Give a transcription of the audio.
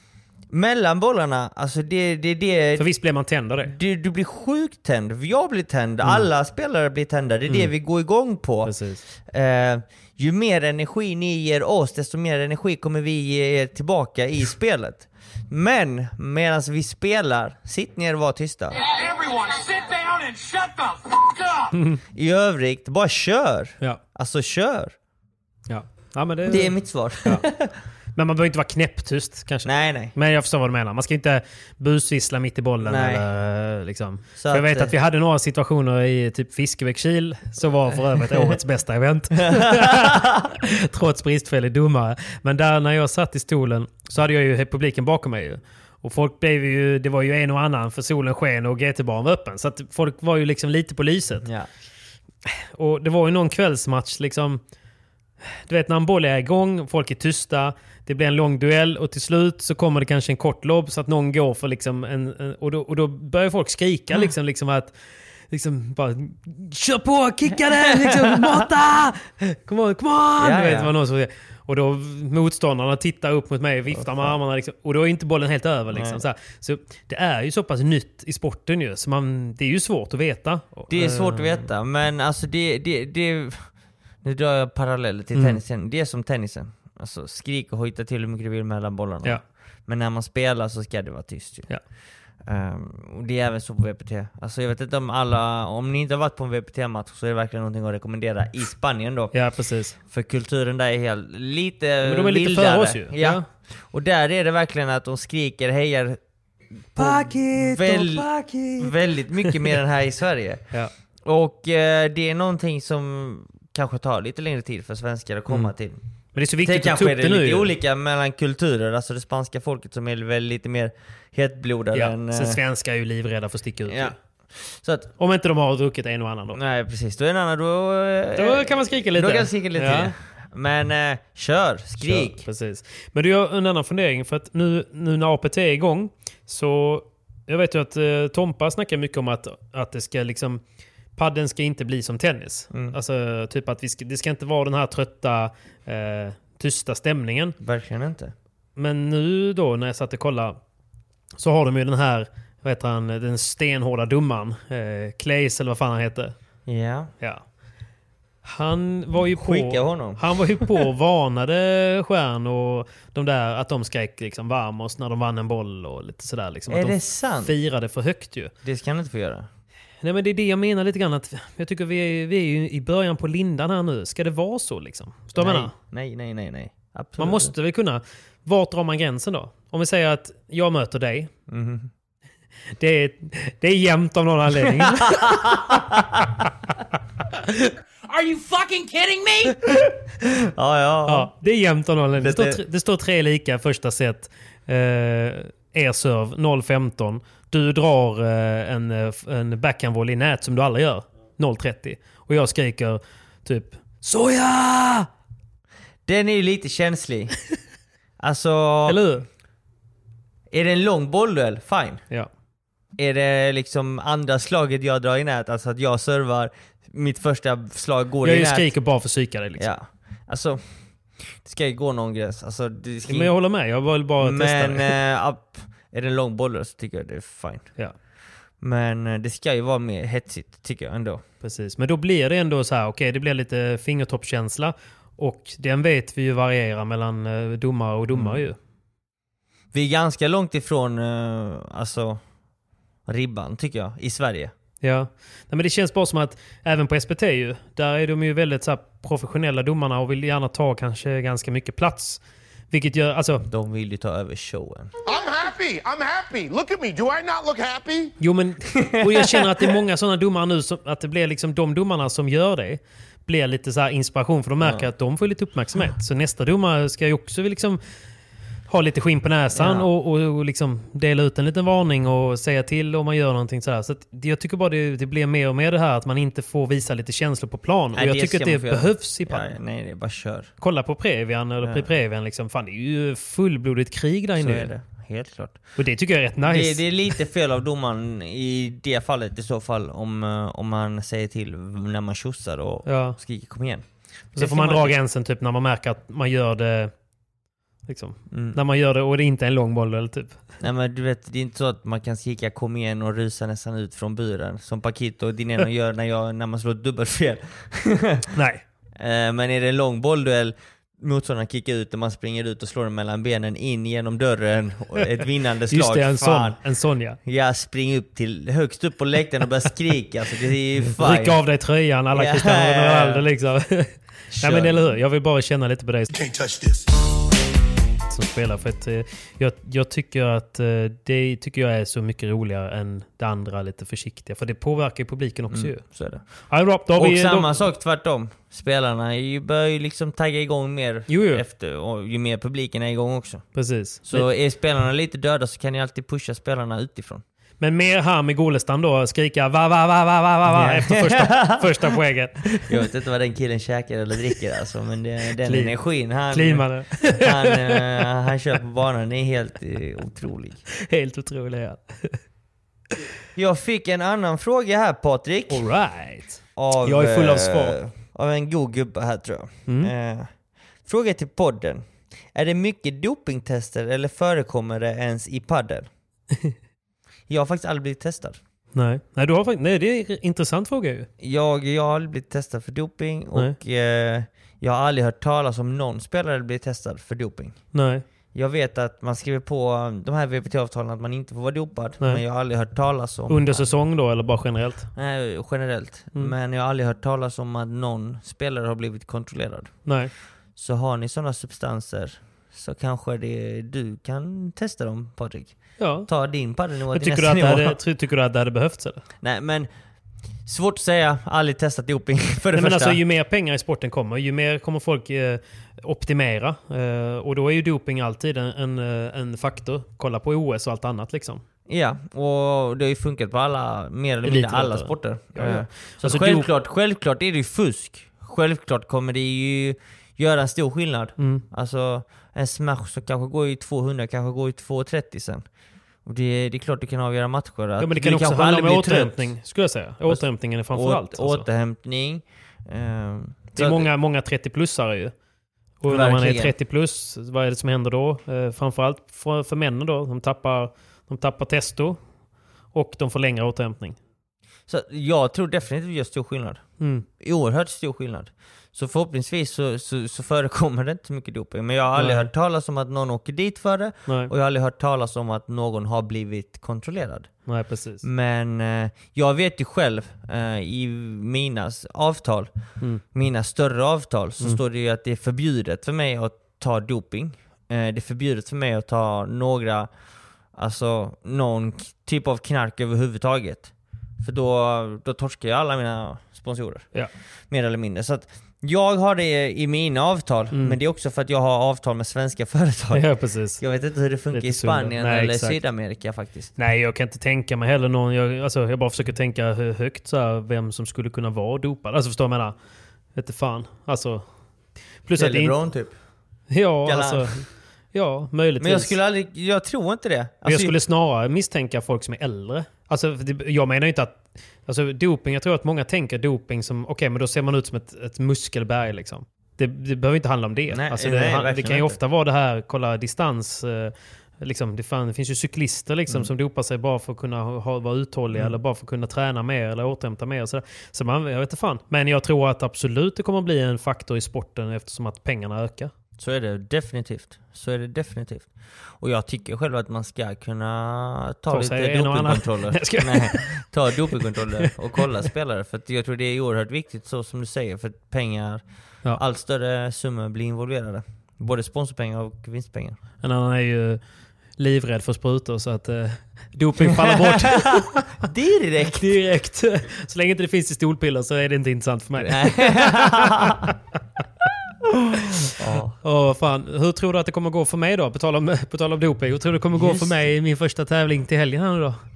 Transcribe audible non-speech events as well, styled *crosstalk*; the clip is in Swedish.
Mellan bollarna, alltså det, det, det, För visst blir man tänd av det? du, du blir sjukt tänd. Jag blir tänd, alla spelare blir tända. Det är det vi går igång på. Mm. Precis. Eh, ju mer energi ni ger oss, desto mer energi kommer vi ge er *laughs* tillbaka i spelet. Men medan vi spelar, sitt ner och var tysta. Everyone, sit down and shut the f up! I övrigt, bara kör! Ja. Alltså kör! ja. ja men, det, Det är mitt svar. men man behöver inte vara knäpptyst kanske. nej, nej. Men jag förstår vad du menar. Man ska inte busvissla mitt i bollen. Nej. Eller, eh, liksom. Så För jag att, vet eh, att vi hade några situationer i typ Fiskebäckskil som var för *laughs* övrigt årets bästa event. Trots bristfällig domare. Men där när jag satt i stolen så hade jag ju publiken bakom mig. Ju. Och folk blev ju, det var ju en och annan för solen sken och GT-baren var öppen. Så att folk var ju liksom lite på lyset. Ja. Och det var ju någon kvällsmatch liksom. Du vet när en boll är igång, folk är tysta, det blir en lång duell och till slut så kommer det kanske en kort lobb så att någon går för liksom en... en och, då, och då börjar folk Mm. skrika liksom, liksom att... Liksom bara kör på, kicka den, *laughs* liksom, mata! Kom on, kom on! Ja, du vet, ja. det var någon som, och då motståndarna tittar upp mot mig och viftar med armarna. Liksom, och då är inte bollen helt över. Liksom, så, här. så det är ju så pass nytt i sporten ju, så man, det är ju svårt att veta. Det är svårt Eh. att veta, men alltså det... det, det nu drar jag paralleller till Mm. tennisen. Det är som tennisen. Alltså skrik och hojta till hur mycket du vill mellan bollarna. Ja. Men när man spelar så ska det vara tyst ju. Ja. Ehm, och det är även så på VPT. Alltså jag vet inte om alla... Om ni inte har varit på en VPT-match så är det verkligen någonting att rekommendera i Spanien då. Ja, precis. För kulturen där är helt, lite Men de är lite vildare. före oss ju. Ja. Ja. Och där är det verkligen att de skriker, hejar Packet väl, väldigt mycket mer än här i Sverige. *laughs* Ja. Och eh, det är någonting som kanske tar lite längre tid för svenskar att komma Mm. till. Men det är så viktigt att kanske ta är upp det det nu. lite olika mellan kulturer, alltså det spanska folket som är väl lite mer hetblodade Ja, än... sen eh, svenskar är ju livrädda för att sticka ut. ja. Så att, Om inte de har druckit en och annan då. nej precis, då är en annan, då... eh, Då kan man skrika lite. Då kan jag skrika lite. Ja. Men eh, kör, skrik. Kör, precis. Men du, jag har en annan fundering. För att nu, nu när APT är igång så... Jag vet ju att eh, Tompa snackar mycket om att, att det ska liksom... Padden ska inte bli som tennis. Mm. Alltså typ att vi ska, det ska inte vara den här trötta, eh, tysta stämningen. Verkligen inte. Men nu då när jag satt och kollade så har de ju den här, vad heter han, den stenhårda dumman. Eh, Clays eller vad fan han hette. Ja. Ja. Han var ju på, Skicka honom. Han var ju på *laughs* och varnade Stjärn och de där att de skrek liksom varmos när de vann en boll och lite sådär. Liksom, Är att de det sant? firade för högt ju. Det ska han inte få göra. Nej men det är det jag menar lite grann att jag tycker vi är, vi är ju i början på lindan här nu. Ska det vara så liksom? Förstår du vad jag menar? nej. nej, nej, nej, nej. Absolut. Man måste väl kunna... Vart drar man gränsen då? Om vi säger att jag möter dig. Mhm. Det, är, det är jämnt av någon *laughs* anledning. *laughs* Are you fucking kidding me? *laughs* Ja, ja. Ja, det är jämnt av någon anledning. Det Det- står, tre- det står tre lika första set. Eh, er serv 0-15. Du drar eh, en, eh, f- en backhandvolley i nät som du aldrig gör. 0-30. Och jag skriker typ Soja! Den är ju *laughs* lite känslig. alltså, Eller hur? är det en lång bollduell, fine. Ja. Är det liksom andra slaget jag drar i nät, alltså att jag servar, mitt första slag går i Jag nät. skriker bara för att psyka dig. Liksom. Ja. Alltså, det ska ju gå någon gräns. Alltså, det ska... Men jag håller med. Jag vill bara testa Men, det. eh, upp. är det en lång bollduell så tycker jag det är fine. Ja. Men eh, det ska ju vara mer hetsigt, tycker jag ändå. Precis, men då blir det ändå så här, okej det blir lite fingertoppskänsla. Och den vet vi ju varierar mellan eh, domare och domare ju. Vi är ganska långt ifrån eh, alltså, ribban, tycker jag, i Sverige. Ja. Nej, men det känns bara som att även på SPT ju, där är de ju väldigt så här, professionella domarna och vill gärna ta kanske ganska mycket plats. Vilket gör, alltså, De vill ju ta över showen. I'm happy. I'm happy. Look at me. Do I not look happy? jo men, och jag känner att det är många sådana domare nu, som, att det blir liksom de domarna som gör det blir lite så här inspiration för de märker att de får lite uppmärksamhet. Så nästa domare ska ju också liksom ha lite skinn på näsan Ja. och, och, och liksom dela ut en liten varning och säga till om man gör någonting sådär. Så att det- jag tycker bara det, det blir mer och mer det här att man inte får visa lite känslor på plan. Nej, och jag det tycker ska att det man få göra. behövs i Ja, padel. nej, det är bara kör. Kolla på Previan eller Pri Previan liksom. Fan det är ju fullblodigt krig där Så inne. är det. Helt klart. Och det tycker jag är rätt nice. Det, det är lite fel av domaren i det fallet i så fall om, eh, om man säger till när man tjosar och Ja. skriker kom igen. Och så får man dra gränsen typ när man märker att man gör det... Liksom. Mm. När man gör det och det inte är en lång boll eller typ. Nej men du vet, det är inte så att man kan skrika kom igen och rusa nästan ut från buren som Paquito och *laughs* Dineno gör när, jag, när man slår ett dubbelfel. Nej. Eh, Men är det en lång bollduell, motståndaren kickar ut och man springer ut och slår den mellan benen in genom dörren. Och Ett vinnande *laughs* slag. Just det, en sån, fan. en sån ja. Ja, spring upp till, högst upp på läktaren och börja skrika. Alltså, *laughs* det är ju Ryck fine. av dig tröjan, alla Ja. Cristiano Ronaldo liksom. *laughs* Nej men Kör. eller hur, jag vill bara känna lite på dig *laughs* Can't touch this. som spelar. För att, eh, jag, jag tycker att eh, det tycker jag är så mycket roligare än det andra lite försiktiga. För det påverkar ju publiken också ju. Så är det. Ja, det är bra. Då har Mm. Och vi, samma då, sak tvärtom. Spelarna är ju- börjar ju liksom tagga igång mer Jo, jo. efter och ju mer publiken är igång också. Precis. Så är spelarna lite döda så kan ni alltid pusha spelarna utifrån. Men mer här med Golestam då, skrika va va va va va va va Ja. efter *laughs* första, första poängen. Jag vet inte vad den killen käkar eller dricker alltså, men det, den Klim- energin han, Klimade. han, eh, han kör på banan är helt eh, otrolig. *laughs* Helt otroligt. ja. Jag fick en annan fråga här Patrik. All right. Av, Jag är full av eh, svar. Mm. Av en god gubbe här tror jag. Eh, fråga till podden. Är det mycket dopingtester eller förekommer det ens *laughs* i padel? jag har faktiskt aldrig blivit testad. Nej, nej, du har, fakt- nej det är en intressant fråga ju. Jag, jag har aldrig blivit testad för doping och eh, jag har aldrig hört talas om någon spelare bli testad för doping. Nej. Jag vet att man skriver på eh, de här VPT-avtalen att man inte får vara dopad, Nej. men jag har aldrig hört talas om... Under Mm. säsong då eller bara generellt? Nej, generellt. Men jag har aldrig hört talas om att någon spelare har blivit kontrollerad. Nej. Så har ni sådana substanser så kanske det, du kan testa dem Patrik. Ja. Ta din paddelnivå Men till tycker, du nästa att det nivå. hade, ty- tycker du att det hade behövts eller? Nej men, svårt att säga. Aldrig testat doping *laughs* för det Nej, men första. alltså, ju mer pengar i sporten kommer, ju mer kommer folk eh, optimera. Eh, och då är ju doping alltid en, en, eh, en faktor. Kolla på OS och allt annat liksom. Ja, och det har ju funkat på alla, mer eller mindre Elitidrottare. alla sporter. Ja, ja. Eh, Så Alltså, självklart, självklart är det ju fusk. Självklart kommer det ju göra en stor skillnad. Mm. Alltså en smash som kanske går i 200, kanske går i 230 sen. Och det, det är klart du kan avgöra matcher. Ja, att men det du kan också kanske handla aldrig om blir trött. återhämtning, skulle jag säga. Återhämtningen är framför Åt- allt. Alltså. Återhämtning. ehm, Det så är att- många, många 30-plussare ju. Och när man är Verkligen. 30 plus, vad är det som händer då? Eh, framförallt för, för männen då. De tappar, de tappar testo och de får längre återhämtning. Så jag tror definitivt det gör stor skillnad. Mm. Oerhört stor skillnad. Så förhoppningsvis så, så, så förekommer det inte så mycket doping. Men jag har aldrig Nej. hört talas om att någon åker dit för det. Nej. Och jag har aldrig hört talas om att någon har blivit kontrollerad. Nej, precis. Men eh, jag vet ju själv eh, i mina s- avtal, Mm. mina större avtal, så Mm. står det ju att det är förbjudet för mig att ta doping. Eh, det är förbjudet för mig att ta några, alltså någon k- typ av knark överhuvudtaget. För då, då torskar jag alla mina sponsorer. Ja. Mer eller mindre. Så att jag har det i mina avtal, men det är också för att jag har avtal med svenska företag. Mm. *laughs* Ja, precis. Jag vet inte hur det funkar Lite i Spanien sunda. Nej, eller exakt. Sydamerika faktiskt. Nej, jag kan inte tänka mig heller någon. Jag, alltså, jag bara försöker tänka hö- högt så här, vem som skulle kunna vara dopad. Alltså förstår du vad jag menar? Vete fan. Alltså. Plus att det inte... LeBron typ. Ja, Galan. alltså. Ja, möjligtvis. Men jag skulle aldrig, jag tror inte det. Men jag Alltså, skulle snarare misstänka folk som är äldre. Alltså, för det- jag menar ju inte att... Alltså, doping, jag tror att många tänker doping som... Okej, men då ser man ut som ett, ett muskelberg liksom. Det, det behöver inte handla om det. Nej, alltså, nej, det, han- det verkligen kan ju inte. ofta vara det här, kolla distans. Eh, liksom, det, fan, det finns ju cyklister liksom, Mm. som dopar sig bara för att kunna ha, ha- vara uthålliga eller bara för att kunna träna mer eller återhämta mer. och Så, så man, jag vet inte fan. Men jag tror att absolut det kommer bli en faktor i sporten eftersom att pengarna ökar. Så är det definitivt. Så är det definitivt. Och jag tycker själv att man ska kunna ta, Ta sig lite en och annan. dopingkontroller. Nej, *laughs* jag skojar. Nej, ta dopingkontroller och kolla spelare. För att jag tror det är oerhört viktigt så som du säger. För att pengar, Ja. allt större summor blir involverade. Både sponsorpengar och *laughs* vinstpengar. En annan är ju livrädd för sprutor så att eh, doping faller *laughs* bort. Direkt! Direkt. Så länge inte det finns i stolpiller så är det inte intressant för mig. Nej. *laughs* Åh, fan. Hur tror du att det kommer gå för mig då? På tal om, på tal om doping. Hur tror du det kommer gå Just för mig i min första tävling till helgen här nu då?